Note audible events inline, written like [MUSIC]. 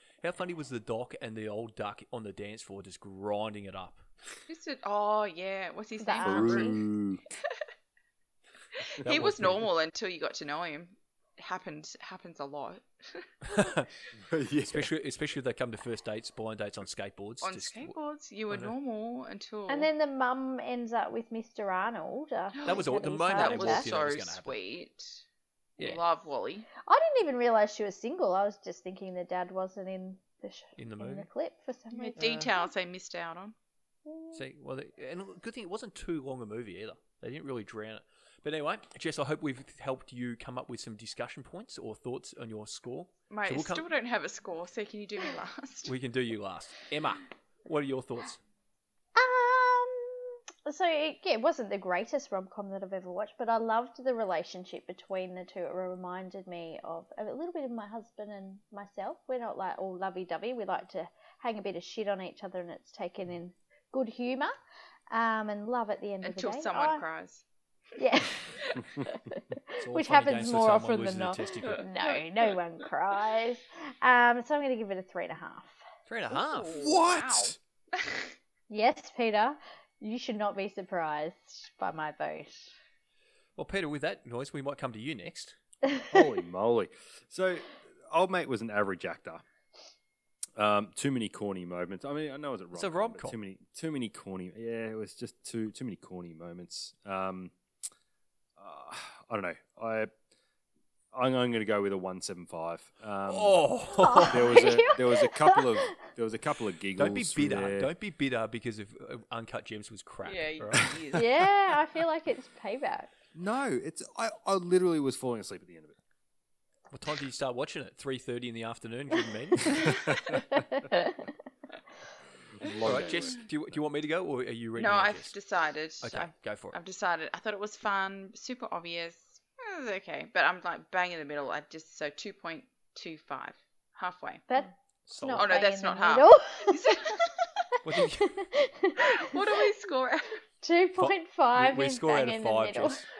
How funny was the doc and the old duck on the dance floor just grinding it [LAUGHS] up? [LAUGHS] Just a- oh yeah, what's his The name? arm. Farouk. Ooh. That He was pretty good. normal until you got to know him. Happened happens a lot [LAUGHS] yeah. especially especially if they come to first dates, blind dates on skateboards. on just- skateboards. You were I know. normal until And then the mum ends up with Mr. Arnold. uh, after That was he's all- had the his moment heart that it was was, attack. you know, so it was gonna happen. sweet. Yeah. Love Wally. I didn't even realize she was single. I was just thinking the dad wasn't in the sh- In the in movie. the clip for some The reason. details they missed out on. See, well, they- and good thing it wasn't too long a movie either. They didn't really drown it. But anyway, Jess, I hope we've helped you come up with some discussion points or thoughts on your score. Mate, So I we'll come- still don't have a score, so can [GASPS] you do me last? We can do you last. Emma, what are your thoughts? Um, so it, yeah, it wasn't the greatest rom com that I've ever watched, but I loved the relationship between the two. It reminded me of a little bit of my husband and myself. We're not like all lovey dovey. We like to hang a bit of shit on each other, and it's taken in good humour. Um, and love at the end [LAUGHS] Until of the day. someone I- cries. Yeah. [LAUGHS] [LAUGHS] It's all Which fun and happens games till more someone often loses than a not. testicle. [LAUGHS] [LAUGHS] No, no one cries. Um, so I'm going to give it a three and a half. Three and a half. Ooh, What? [LAUGHS] wow. Yes, Peter, you should not be surprised by my vote. Well, Peter, with that noise, we might come to you next. Holy moly. So, old mate was an average actor. Um, too many corny moments. I mean, I know it was a rom. It's a rom-com. Too many, too many corny. Yeah, it was just too too many corny moments. Um, uh, I don't know. I I'm, going to go with a one seven five. Um, oh, [LAUGHS] [LAUGHS] there was a there was a couple of there was a couple of giggles. don't be through bitter. there. Don't be bitter because of uh, Uncut Gems was crap. yeah, all you right? he [LAUGHS] [LAUGHS] is. yeah, I feel like it's payback. No, it's I, I literally was falling asleep at the end of it. What time did you start watching it? Three thirty in the afternoon. Good man. [LAUGHS] All right, Jess, do you, do you want me to go, or are you ready? No, now, I've Jess? decided. Okay, I've, go for it. I've decided. I thought it was fun, super obvious. It was okay, but I'm like bang in the middle. I just so 2.25, halfway. [LAUGHS] That's Solid. not. Oh, no, bang that's in the not half. [LAUGHS] What do you- what do we score? [LAUGHS] at? [LAUGHS] Two point five. we, we is score out bang of in the five, middle. Jess.